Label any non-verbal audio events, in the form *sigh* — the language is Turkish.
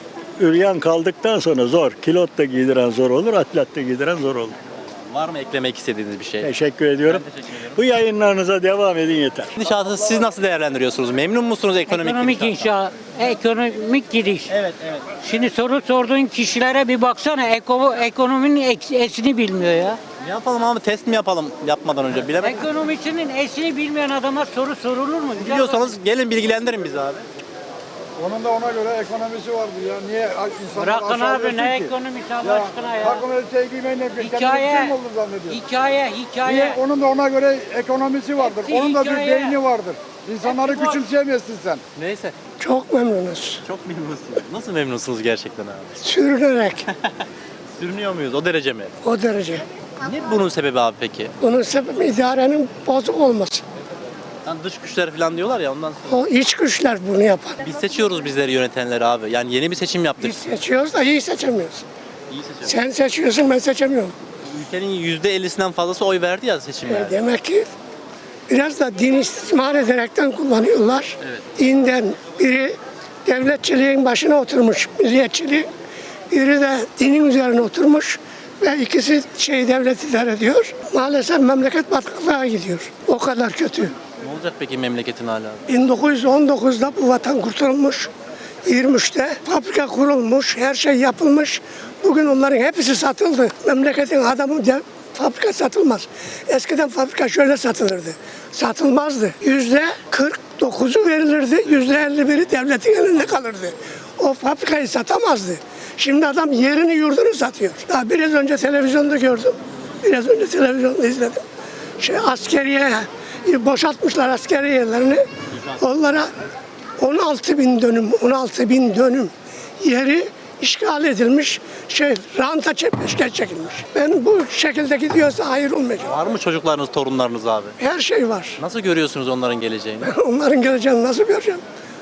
üryan kaldıktan sonra zor. Kilot da giydiren zor olur, atlet de giydiren zor olur. Var mı eklemek istediğiniz bir şey? Teşekkür ediyorum. Bu yayınlarınıza devam edin yeter. Gidişatı siz nasıl değerlendiriyorsunuz? Memnun musunuz ekonomik, Ekonomik gidişattan? inşa, ekonomik gidiş. Evet, evet. Şimdi soru sorduğun kişilere bir baksana eko, ekonominin esini bilmiyor ya. Ne yapalım abi test mi yapalım yapmadan önce bilemedim. Ekonomisinin esini bilmeyen adama soru sorulur mu? Biliyorsanız gelin bilgilendirin bizi abi. Onun da ona göre ekonomisi vardı ya. Niye insanlar Bırakın abi ne ki? ekonomisi Allah aşkına ya. Takım elbise giymeyi ne bir Hikaye, mi olur zannediyorsun? hikaye, Niye? hikaye. Onun da ona göre ekonomisi vardır. Hepsi Onun da bir hikaye. beyni vardır. İnsanları Hepsi küçümseyemezsin sen. Neyse. Çok memnunuz. Çok memnunsunuz. Nasıl memnunsunuz gerçekten abi? Sürünerek *laughs* Sürünüyor muyuz? O derece mi? o derece. Ne bunun sebebi abi peki? Bunun sebebi idarenin bozuk olması. Yani dış güçler falan diyorlar ya ondan sonra. O iç güçler bunu yapan. Biz seçiyoruz bizleri yönetenleri abi. Yani yeni bir seçim yaptık. Biz seçiyoruz da iyi seçemiyoruz. İyi seçim. Sen seçiyorsun ben seçemiyorum. Ülkenin %50'sinden fazlası oy verdi ya E, seçimlerde. demek ki biraz da din istismar ederekten kullanıyorlar. Evet. Dinden biri devletçiliğin başına oturmuş, milliyetçiliğin. Biri de dinin üzerine oturmuş ve ikisi şey devlet idare ediyor. Maalesef memleket bataklığa gidiyor. O kadar kötü. Ne olacak peki memleketin hala? 1919'da bu vatan kurtulmuş. 23'te fabrika kurulmuş, her şey yapılmış. Bugün onların hepsi satıldı. Memleketin adamı de fabrika satılmaz. Eskiden fabrika şöyle satılırdı. Satılmazdı. Yüzde 49'u verilirdi, yüzde 51'i devletin elinde kalırdı. O fabrikayı satamazdı. Şimdi adam yerini yurdunu satıyor. Daha biraz önce televizyonda gördüm. Biraz önce televizyonda izledim. Şey askeriye boşaltmışlar askeri yerlerini. Onlara 16 bin dönüm, 16 bin dönüm yeri işgal edilmiş, şey ranta çekmiş, çekilmiş. Ben bu şekilde gidiyorsa hayır olmayacak. Var mı çocuklarınız, torunlarınız abi? Her şey var. Nasıl görüyorsunuz onların geleceğini? *laughs* Onların geleceğini nasıl göreceğim?